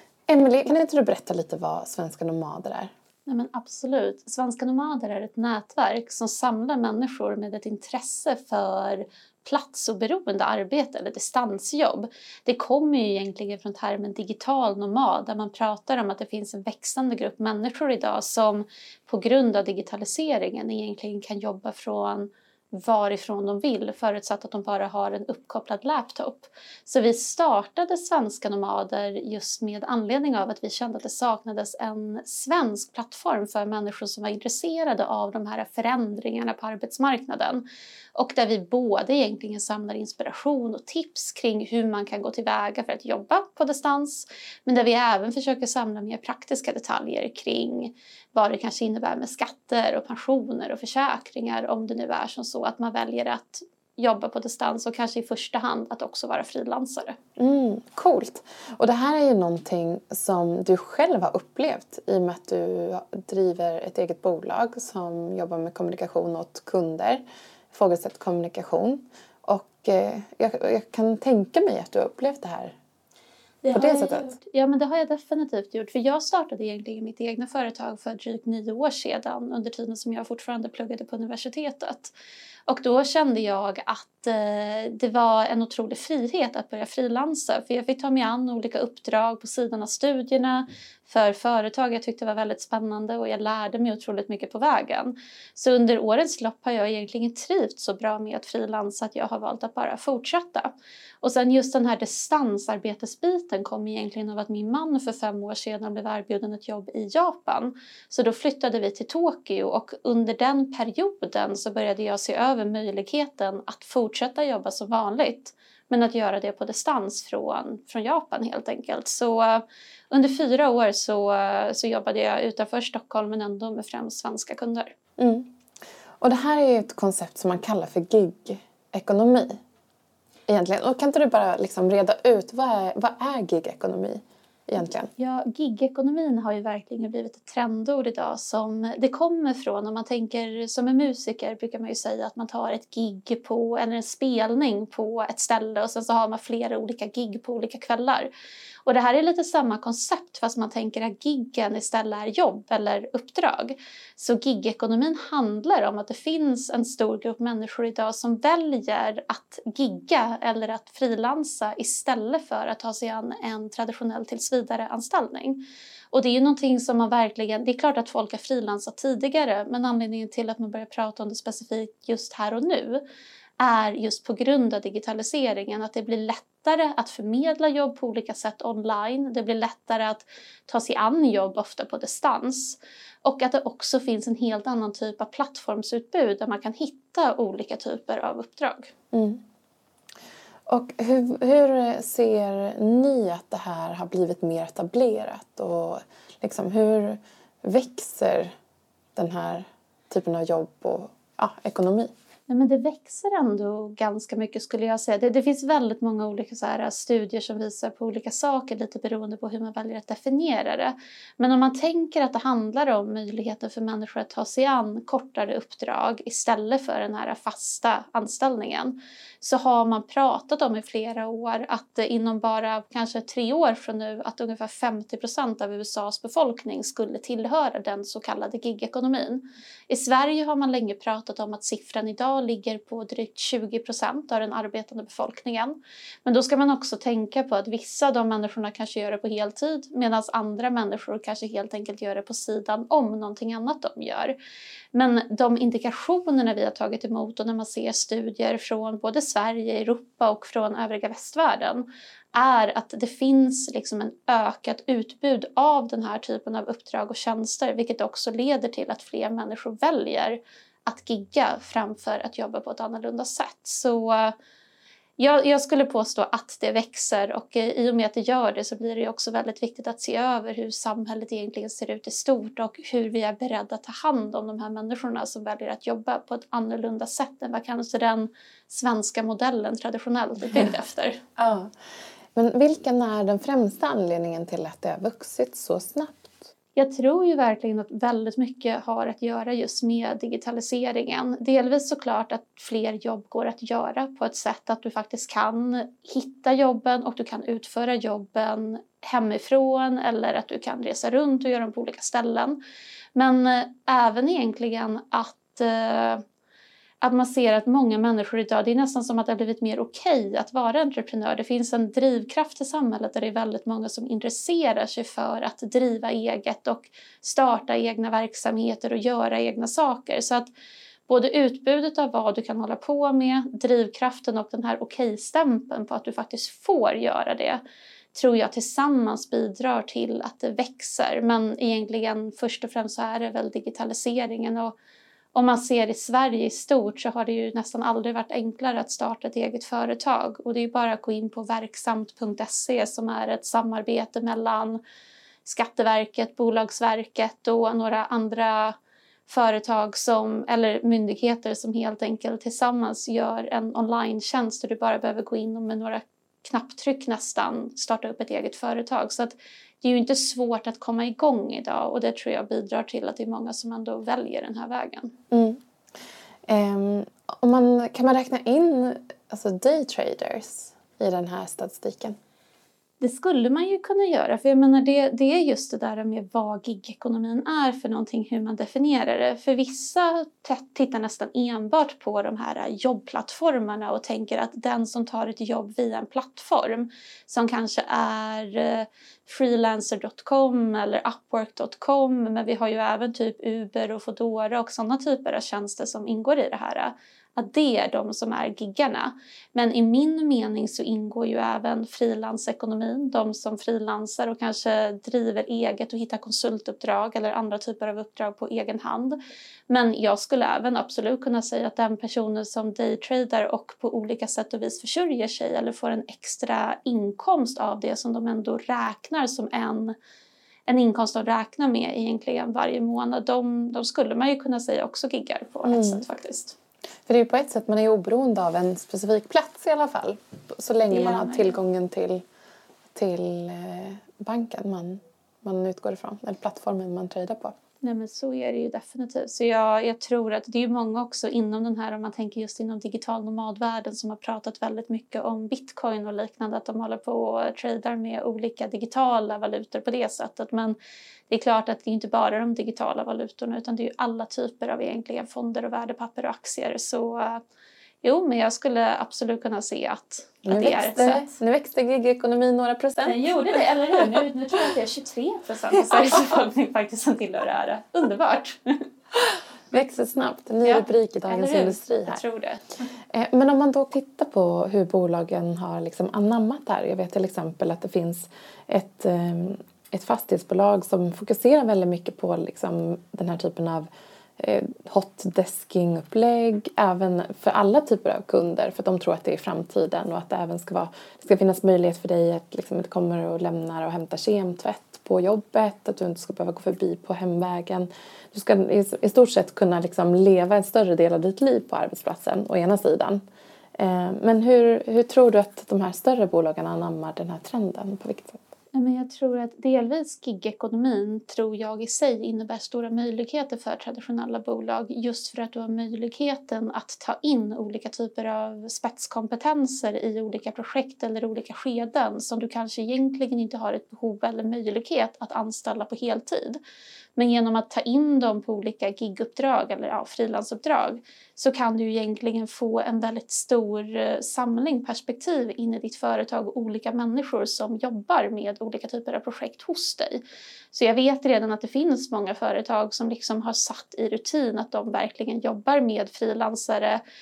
Emelie, kan inte du berätta lite vad Svenska Nomader är? Nej, men absolut. Svenska Nomader är ett nätverk som samlar människor med ett intresse för platsoberoende arbete eller distansjobb. Det kommer ju egentligen från termen digital nomad där man pratar om att det finns en växande grupp människor idag som på grund av digitaliseringen egentligen kan jobba från varifrån de vill förutsatt att de bara har en uppkopplad laptop. Så vi startade Svenska Nomader just med anledning av att vi kände att det saknades en svensk plattform för människor som var intresserade av de här förändringarna på arbetsmarknaden. Och där vi både egentligen samlar inspiration och tips kring hur man kan gå tillväga för att jobba på distans. Men där vi även försöker samla mer praktiska detaljer kring vad det kanske innebär med skatter och pensioner och försäkringar om det nu är som så att man väljer att jobba på distans och kanske i första hand att också vara frilansare. Mm, coolt! Och det här är ju någonting som du själv har upplevt i och med att du driver ett eget bolag som jobbar med kommunikation åt kunder, Fågelstedt kommunikation. Och eh, jag, jag kan tänka mig att du har upplevt det här det på det sättet? Gjort. Ja, men det har jag definitivt gjort. För jag startade egentligen mitt egna företag för drygt nio år sedan under tiden som jag fortfarande pluggade på universitetet. Och då kände jag att eh, det var en otrolig frihet att börja frilansa. För jag fick ta mig an olika uppdrag på sidan av studierna för företag jag tyckte var väldigt spännande och jag lärde mig otroligt mycket på vägen. Så under årens lopp har jag egentligen trivts så bra med att frilansa att jag har valt att bara fortsätta. Och sen just den här distansarbetesbiten kom egentligen av att min man för fem år sedan blev erbjuden ett jobb i Japan. Så då flyttade vi till Tokyo och under den perioden så började jag se över möjligheten att fortsätta jobba som vanligt men att göra det på distans från, från Japan helt enkelt. Så eh, under fyra år så, eh, så jobbade jag utanför Stockholm men ändå med främst svenska kunder. Mm. Och det här är ju ett koncept som man kallar för gig-ekonomi egentligen. Och kan inte du bara liksom reda ut vad är, vad är gig-ekonomi? Egentligen. Ja, gigekonomin har ju verkligen blivit ett trendord idag som det kommer från om man tänker som en musiker brukar man ju säga att man tar ett gig på eller en spelning på ett ställe och sen så har man flera olika gig på olika kvällar. Och det här är lite samma koncept fast man tänker att giggen istället är jobb eller uppdrag. Så gigekonomin handlar om att det finns en stor grupp människor idag som väljer att gigga eller att frilansa istället för att ta sig an en traditionell tillsvidare tillsvidareanställning. Och det är ju någonting som man verkligen, det är klart att folk har frilansat tidigare men anledningen till att man börjar prata om det specifikt just här och nu är just på grund av digitaliseringen att det blir lättare att förmedla jobb på olika sätt online. Det blir lättare att ta sig an jobb ofta på distans. Och att det också finns en helt annan typ av plattformsutbud där man kan hitta olika typer av uppdrag. Mm. Och hur, hur, ser ni att det här har blivit mer etablerat? Och liksom, hur växer den här typen av jobb och ja, ekonomi? Nej, men det växer ändå ganska mycket skulle jag säga. Det, det finns väldigt många olika så här, äh, studier som visar på olika saker lite beroende på hur man väljer att definiera det. Men om man tänker att det handlar om möjligheten för människor att ta sig an kortare uppdrag istället för den här fasta anställningen så har man pratat om i flera år att inom bara kanske tre år från nu att ungefär 50 procent av USAs befolkning skulle tillhöra den så kallade gigekonomin. I Sverige har man länge pratat om att siffran idag ligger på drygt 20 procent av den arbetande befolkningen. Men då ska man också tänka på att vissa av de människorna kanske gör det på heltid medan andra människor kanske helt enkelt gör det på sidan om någonting annat de gör. Men de indikationerna vi har tagit emot och när man ser studier från både Sverige, Europa och från övriga västvärlden är att det finns liksom en ökat utbud av den här typen av uppdrag och tjänster vilket också leder till att fler människor väljer att gigga framför att jobba på ett annorlunda sätt. Så eh, jag, jag, skulle påstå att det växer och eh, i och med att det gör det så blir det också väldigt viktigt att se över hur samhället egentligen ser ut i stort och hur vi är beredda att ta hand om de här människorna som väljer att jobba på ett annorlunda sätt än vad kanske den svenska modellen traditionellt är byggd efter. Ja. Men vilken är den främsta anledningen till att det har vuxit så snabbt? Jag tror ju verkligen att väldigt mycket har att göra just med digitaliseringen. Delvis såklart att fler jobb går att göra på ett sätt att du faktiskt kan hitta jobben och du kan utföra jobben hemifrån eller att du kan resa runt och göra dem på olika ställen. Men eh, även egentligen att eh, att man ser att många människor idag, det är nästan som att det har blivit mer okej okay att vara entreprenör. Det finns en drivkraft i samhället där det är väldigt många som intresserar sig för att driva eget och starta egna verksamheter och göra egna saker. Så att både utbudet av vad du kan hålla på med, drivkraften och den här okej-stämpeln på att du faktiskt får göra det tror jag tillsammans bidrar till att det växer. Men egentligen först och främst så är det väl digitaliseringen och om man ser i Sverige i stort så har det ju nästan aldrig varit enklare att starta ett eget företag. Och det är ju bara att gå in på verksamt.se som är ett samarbete mellan Skatteverket, Bolagsverket och några andra företag som, eller myndigheter som helt enkelt tillsammans gör en online där du bara behöver gå in och med några knapptryck nästan starta upp ett eget företag. Så att det är ju inte svårt att komma igång idag och det tror jag bidrar till att det är många som ändå väljer den här vägen. Mm. Um, om man, kan man räkna in alltså daytraders i den här statistiken? Det skulle man ju kunna göra, för jag menar det, det är just det där med vad gigekonomin är för någonting, hur man definierar det. För vissa tittar nästan enbart på de här jobbplattformarna och tänker att den som tar ett jobb via en plattform som kanske är eh, freelancer.com eller upwork.com men vi har ju även typ Uber och Foodora och sådana typer av tjänster som ingår i det här att det är de som är giggarna. Men i min mening så ingår ju även frilansekonomin, de som frilansar och kanske driver eget och hittar konsultuppdrag eller andra typer av uppdrag på egen hand. Men jag skulle även absolut kunna säga att den personen som daytradar och på olika sätt och vis försörjer sig eller får en extra inkomst av det som de ändå räknar som en en inkomst de räknar med egentligen varje månad. De, de skulle man ju kunna säga också giggar på ett mm. sätt faktiskt. För det är ju på ett sätt man är oberoende av en specifik plats i alla fall. Så länge man har tillgången till, till eh, banken man, man utgår ifrån. Eller plattformen man tradar på. Nej men så är det ju definitivt. Så jag, jag tror att det är många också inom den här, om man tänker just inom digital nomadvärlden som har pratat väldigt mycket om bitcoin och liknande, att de håller på och tradar med olika digitala valutor på det sättet. Men det är klart att det är inte bara de digitala valutorna utan det är ju alla typer av egentligen fonder och värdepapper och aktier. Så eh, Jo, men jag skulle absolut kunna se att, nu att det växte, är ett sätt. Nu växte gigekonomin några procent. Den gjorde det, eller hur? Nu, nu tror jag att det är 23 procent av Sveriges befolkning faktiskt som tillhör det här. Underbart! Växer snabbt. Ny rubrik i Dagens Industri här. Jag tror det. Eh, men om man då tittar på hur bolagen har liksom anammat det här. Jag vet till exempel att det finns ett, eh, ett fastighetsbolag som fokuserar väldigt mycket på liksom den här typen av Eh, hotdesking-upplägg även för alla typer av kunder för att de tror att det är framtiden och att det även ska, vara, det ska finnas möjlighet för dig att liksom, kommer och lämnar och hämtar kemtvätt på jobbet, att du inte ska behöva gå förbi på hemvägen. Du ska i, i stort sett kunna liksom leva en större del av ditt liv på arbetsplatsen, å ena sidan. Eh, men hur, hur tror du att de här större bolagen anammar den här trenden? På vilket sätt? Nej, men jag tror att delvis gigekonomin tror jag i sig innebär stora möjligheter för traditionella bolag just för att du har möjligheten att ta in olika typer av spetskompetenser i olika projekt eller olika skeden som du kanske egentligen inte har ett behov eller möjlighet att anställa på heltid. Men genom att ta in dem på olika giguppdrag eller ja, frilansuppdrag så kan du egentligen få en väldigt stor eh, samling perspektiv in i ditt företag och olika människor som jobbar med olika typer av projekt hos dig. Så jag vet redan att det finns många företag som liksom har satt i rutin att de verkligen jobbar med frilansare